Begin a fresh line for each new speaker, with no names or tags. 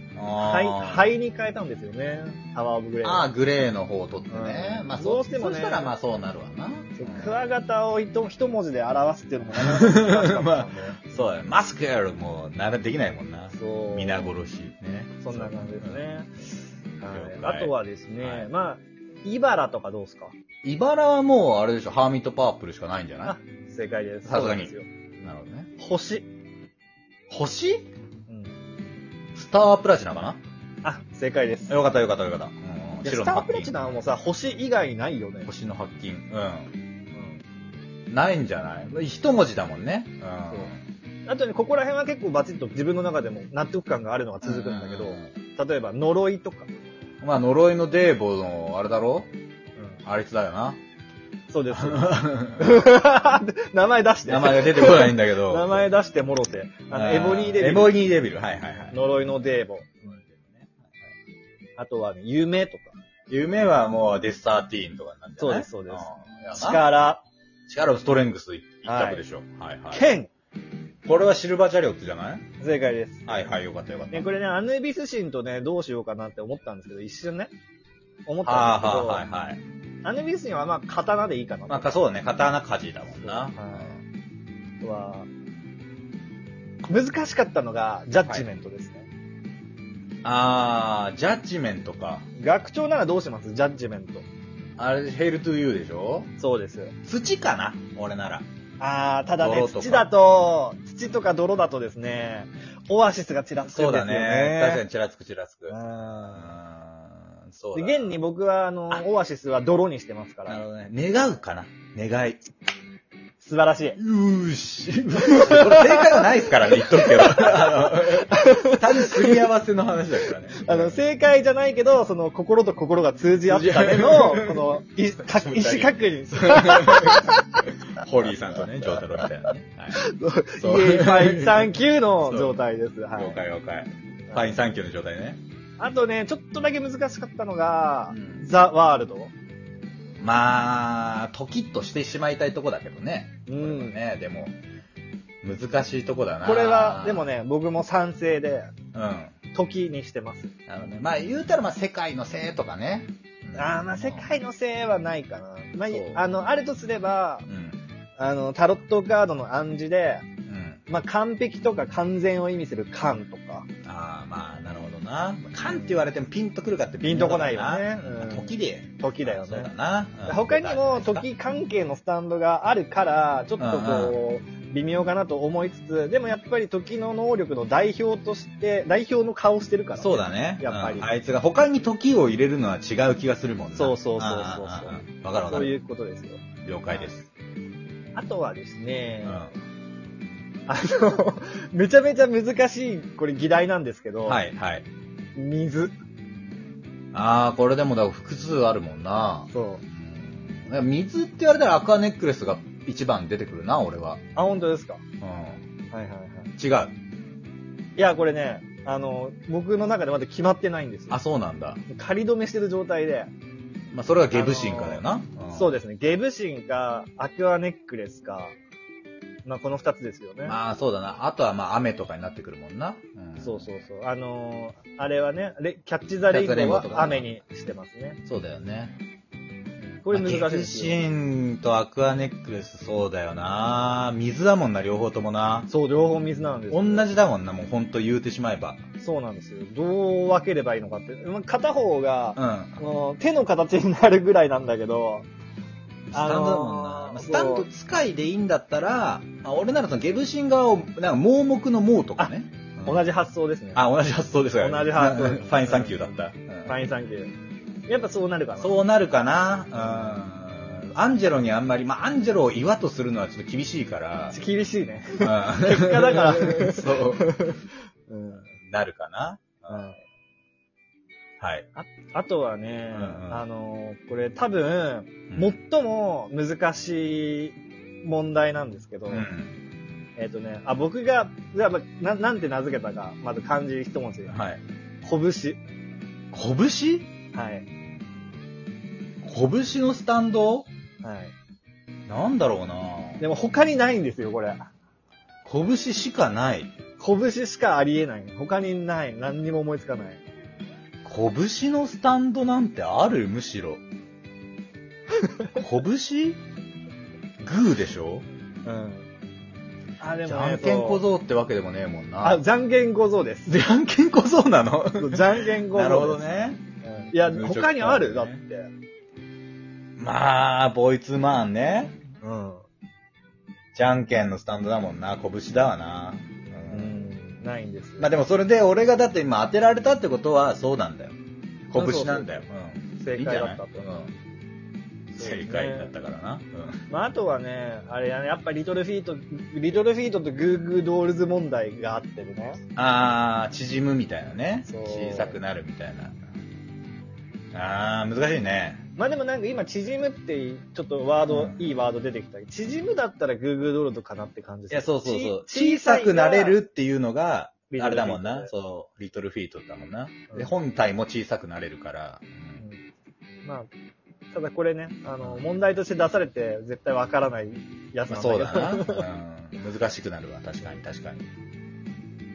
は
灰、灰に変えたんですよね。タワーオブグレー
ああ、
は。
グレーの方を取ってね。
うん
まあ、
ど
そう
うしてもね
そしたら、まあ、そうなるわな。
そう
うん
クワガタを一一文字で表すっていうのもなかなか難 しかったんで。
そうだよ。マスクやるもう、ならできないもんな。
そう。
皆殺し。ね。
そんな感じですね。
了
はい、
解
あとはですね、
はい
まあ、イバラとかどうですか
うん。茨はもう、あれでしょ、ハーミットパープルしかないんじゃない
あ正解です。
さすがに
そうなんで
なるほどね。
すよ星。
星
うん
スタープラチナか
あ、正解です
な。よかったよかったよかった。うん
い
白
やス
の
タ
ハ
ー
ッ
プ
キ
ラ
ン。
チナもさ、星以外ないよね。
星の発金。うん。ないんじゃない一文字だもんね。う
あとね、ここら辺は結構バチッと自分の中でも納得感があるのが
ん。
続くんだけ
う
ど、
ん。
例えば呪いとか。
まあ、呪いのデーボの、あれだろ
うん
あいつだよ な。
そうです。 名前出して。
名前が出てこないんだけ ど。
名前出してもろて。あの、エボニーデビ
エ
ル。
ボニーデビル、はいはいはい。
呪いのデーボ。あとはね、夢とか。
夢はもうデスサーティーンとかになっちゃない
そうですそうです
す力。
力、
力をストレングス一択でしょ。はいはい。
剣。
これはシルバーチャリオットじゃない
正解です。
はいはい、よかったよかった。
ね、これね、アヌビス神とね、どうしようかなって思ったんですけど、一瞬ね。思ったん
あ
ですけ
あ、
ど、
はいはいはい。
アヌビス神はまあ、刀でいいかなと。
なんかそうだね、刀鍛冶だもんな。
はいあとは、難しかったのが、ジャッジメントですね。
ああ、ジャッジメントか。
学長ならどうしますジャッジメント。
あれ、ヘイルトゥーユーでしょ
そうです。
土かな俺なら。
あー、ただね
泥、とか
土だと、土とか泥だとですね、オアシスがちらつくんです
そ
よ
う
ね。
だね。確かにちらつくちらつく。う
う
ーん、そうだな
ん。で、現に僕は、あの、オアシスは泥にしてますか
なる
ら。
ほどね。願うかな願い。
素晴らしい。
うーし。これ正解はないですからね、言っとくけど。あの、単にすり合わせの話だからね。
あの、正解じゃないけど、その、心と心が通じ合ったねの、この、いか意思確認。
ホリーさんとね、ジョータロみたいなね。はい。そう
イエイファインサンキューの状態です。は
了
い。
解了解。ファイン3級の状態ね。
あとね、ちょっとだけ難しかったの
う
が、
ん
ザ・ワールド。
まあ、時っとしてしまいたいとこだけどね。
う
これは
ん。
ね、でも、難しいとこだな。
これは、でも、ね、僕も賛成で、
うん。あ
時にしてます。
のね、まあ言うたら、まあ世界のせいとかね。うん
あーまあ、世。界のせいはないかな。まあい
そう、
あの、あるとすれば
う、ん。
あの、タロットカードの暗示で、
うん。
まあ、完璧とか完全を意味する完とか。
ああ、まあ、なるほどな。勘って言われてもピンとくるかって
ピンとこないよね
微妙だな
うん
時で。
時だよ
そうだ
ね。
な。うん
他にも時関係のスタンドがあるから、ちょっとこう、微妙かなと思いつつ、でもやっぱり時の能力の代表として、代表の顔してるから。
そうだね。
やっぱり
うんあいつが他に時を入れるのは違う気がするもんな
そうそうそうそうそう
あーあーあーわかるわか
そうい
る。
うことですよ。
了解です。
あとはですね、
うん
あの、 めちゃめちゃ難しい、これ議題なんですけど、
はい、はい。
水。
ああ、これでもだから複数あるもんな。
そう。
うんだから水って言われたらアクアネックレスが一番出てくるな、俺は。
あ、本当ですか
うん。
はいはいはい。
違う。
いや、これね、あの、僕の中でまだ決まってないんですよ
あ、。そうなんだ。
仮止めしてる状態で、
まあ、それがゲブシンカだよな。
そう
で
ですね、ゲブシンか、アクアネックレスか、まあ、この二つですよね。
まあ、そうだな。あとはまあ、雨とかになってくるもんな。うん
そうそうそう。あのーあれはね、レキャッチザレイン
キャッチザレイン
ボ
ボーと
ー
か
は雨にしてますね。
そうだよね。
これ難しい
まあゲ
で
ブ
すよ。
シンとアクアネックレス、そうだよな。水だもんな、両方ともな。
そう、両方水なんですよ。
同じだもんな、もうほんと言うてしまえば。
そうなんですよ。どう分ければいいのかって。まあ片方が、
うん。
あの手の形になるぐらいなんだけど、
スタンドだもんな。
あの
ま
ー
あスタンド使いでいいんだったら、まあ、俺ならそのゲブシン側を、なんか盲目の盲とかね。うん
同じ発想ですね。
あ、同じ発想ですよ
同じ発想
ファインサンキューだった。
ファインサンキュー。やっぱそうなるかな。
そうなるかな。うん。アンジェロにあんまり、まあ、アンジェロを岩とするのはちょっと厳しいから。
厳しいね。
結果
果だから
そう。
うん。
なるかな。はい。
あとはね、
うんうん
あのーこれ多分、最も難しい問題なんですけど、
うん。
えっ、とね、あ、僕が、じゃあまな、なんて名付けたか、まず漢字一文字。
はい。
拳。
拳
はい。
拳のスタンド
はい。
なんだろうな
でも他にないんですよ、これ。
拳しかない。
拳しかありえない。他にない。何にも思いつかない。
拳のスタンドなんてあるむしろ。拳グーでしょ
うん。あ、で
じ
も
ゃ
ね、
んけん小
そう
僧ってわけでもねえもんな。
あ、じゃんけん小僧です。
じゃんけん小僧なの
そうじゃんけん小僧です。
なるほど。ね。
いや、
無職
他にあるだ
だ
っ
ね
て。
まあ、ボーイツーマンね。
うん。
じゃんけんのスタンドだもんな。拳だわな。
う
うん
ん、ないんですよ。
まあでもそれで俺がだって今当てられたってことはそうなんだよ。拳なんだよ。うん
正解だった
いいんじ
と
ゃないうん
そうです
正
ね
解だったからな。
まあ、あとはね、あれやね、やっぱリトルフィート、リトルフィートとグーグードールズ問題があってるね。
うんあー、縮むみたいなね。
そう
小さくなるみたいな。あー、難しいね。
まあでもなんか今、縮むって、ちょっとワード、
うん
いいワード出てきたけど縮むだったらグーグードールズかなって感じ
いや、そうそうそう。小
ち
さくなれ
小
るっていうのが、
さいが
あれだもんな。
リトルフィート
そう、リトルフィートだもんな。
うん
で、本体も小さくなれるから。うん
でまあ、ただこれね、あの、問題として出されて絶対わからないやつ
ま
な
あ、
んだ
そ
け
う
ど。
だな。うん難しくなるわ。確かに、確かに。